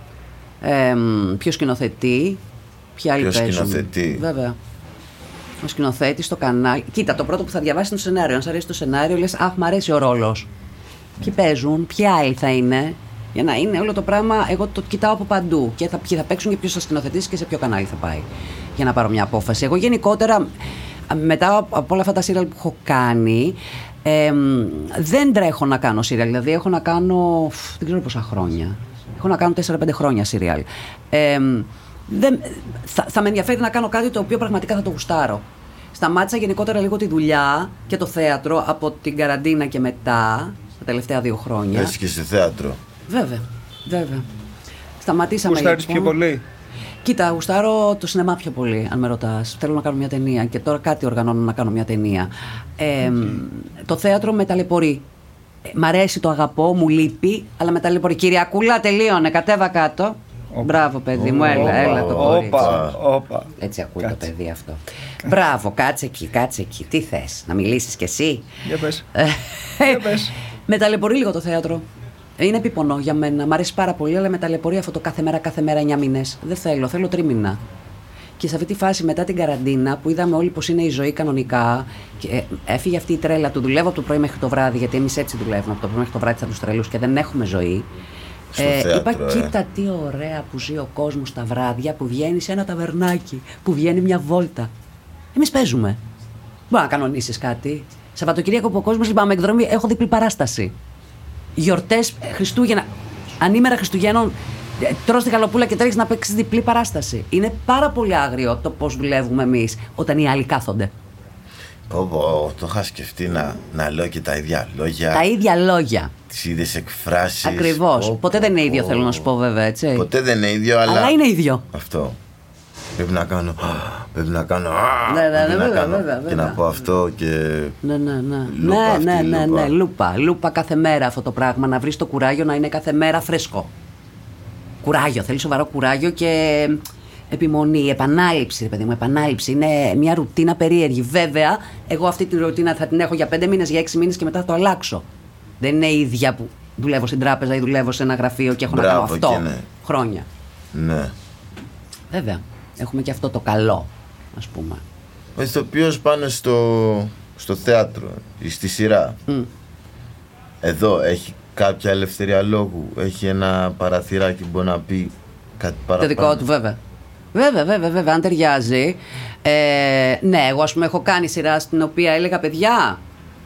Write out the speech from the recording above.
ε, ποιος σκηνοθετεί, ποιοι άλλοι Ποιος παίζουν; σκηνοθετεί; Βέβαια. Ο σκηνοθέτης, το κανάλι. Κοίτα, το πρώτο που θα διαβάσει είναι το σενάριο. Αν σου αρέσει το σενάριο, λες: Αχ, μ' αρέσει ο ρόλος. Ποιοι παίζουν, ποιοι άλλοι θα είναι. Για να είναι όλο το πράγμα, εγώ το κοιτάω από παντού. Και θα, ποιοι θα παίξουν και ποιο θα σκηνοθετήσει και σε ποιο κανάλι θα πάει. Για να πάρω μια απόφαση. Εγώ γενικότερα, μετά από όλα αυτά τα σύριαλ που έχω κάνει, εμ, δεν τρέχω να κάνω σύριαλ. Δηλαδή, έχω να κάνω. φ, δεν ξέρω πόσα χρόνια. Έχω να κάνω 4-5 χρόνια σύριαλ. Εμ, δεν, θα, θα με ενδιαφέρει να κάνω κάτι το οποίο πραγματικά θα το γουστάρω. Σταμάτησα γενικότερα λίγο τη δουλειά και το θέατρο από την καραντίνα και μετά, τα τελευταία δύο χρόνια. Έτσι και σε θέατρο. Βέβαια, βέβαια. Σταματήσαμε Γουστάρεις λοιπόν. πιο πολύ; Κοίτα, γουστάρω το σινεμά πιο πολύ, αν με ρωτάς. Θέλω να κάνω μια ταινία και τώρα κάτι οργανώνω να κάνω μια ταινία. Ε, Το θέατρο με ταλαιπωρεί. Ε, Μ' αρέσει, το αγαπώ, μου λείπει, αλλά με ταλαιπωρεί. Κυριακούλα, τελείωνε, κατέβα κάτω. Μπράβο, παιδί μου, έλα, έλα το κορίτσι. Όπα, όπα. Έτσι ακούει το Κάτσε. παιδί αυτό. Μπράβο, κάτσε εκεί, κάτσε εκεί. Τι θες, να μιλήσεις κι εσύ; Για πες. Ε, Για πες. με ταλαιπωρεί λίγο το θέατρο. Είναι επίπονο για μένα. Μ' αρέσει πάρα πολύ, αλλά με ταλαιπωρεί αυτό το κάθε μέρα, κάθε μέρα 9 μήνες. Δεν θέλω, θέλω τρίμηνα. Και σε αυτή τη φάση μετά την καραντίνα που είδαμε όλοι πώ είναι η ζωή κανονικά, και ε, έφυγε αυτή η τρέλα του δουλεύω από το πρωί μέχρι το βράδυ, γιατί εμείς έτσι δουλεύουμε από το πρωί μέχρι το βράδυ σαν τους τρελούς και δεν έχουμε ζωή. Στο είπα, θέατρο, ε. κοίτα τι ωραία που ζει ο κόσμος τα βράδια, που βγαίνει σε ένα ταβερνάκι, που βγαίνει μια βόλτα. Εμείς παίζουμε. Μπορεί να κανονίσεις κάτι. Σαββατοκύριακο που ο κόσμος λυπάμαι εκδρομή, έχω διπλή παράσταση. Γιορτές Χριστούγεννα. Ανήμερα Χριστουγέννων, ε, τρως τη γαλοπούλα και τρέχεις να παίξεις διπλή παράσταση. Είναι πάρα πολύ άγριο το πώς δουλεύουμε εμείς όταν οι άλλοι κάθονται. Πω, πω, το είχα σκεφτεί να, να λέω και τα ίδια λόγια. Τα ίδια λόγια. Τις ίδιες εκφράσεις. Ακριβώς. Ποτέ δεν είναι ίδιο, θέλω να σου πω βέβαια, έτσι. Ποτέ δεν είναι ίδιο, αλλά. Αλλά είναι ίδιο. Αυτό. Πρέπει να κάνω. Πρέπει να κάνω. Ναι, ναι, πρέπει ναι, να βέβαια, κάνω. βέβαια, Και βέβαια. να πω αυτό και. Ναι, ναι, ναι. Λούπα ναι, αυτή, ναι, ναι, λούπα. ναι, λούπα. Λούπα κάθε μέρα αυτό το πράγμα. Να βρεις το κουράγιο να είναι κάθε μέρα φρέσκο. Κουράγιο, θέλεις σοβαρό κουράγιο και επιμονή, επανάληψη, ρε παιδί μου, επανάληψη. Είναι μια ρουτίνα περίεργη. Βέβαια, εγώ αυτή τη ρουτίνα θα την έχω για πέντε μήνες, για έξι μήνες και μετά θα το αλλάξω. Δεν είναι η ίδια που δουλεύω στην τράπεζα ή δουλεύω σε ένα γραφείο και έχω να κάνω Μπράβο, αυτό και ναι. χρόνια. Ναι. Βέβαια. Έχουμε και αυτό το καλό, ας πούμε. Ο ηθοποιό πάνε στο, στο θέατρο ή στη σειρά. Μμ. Εδώ έχει κάποια ελευθερία λόγου. Έχει ένα παραθυράκι που μπορεί να πει κάτι Το παραπάνω. δικό του, βέβαια. Βέβαια, βέβαια, βέβαια, αν ταιριάζει. Ε, ναι, εγώ ας πούμε έχω κάνει σειρά στην οποία έλεγα παιδιά.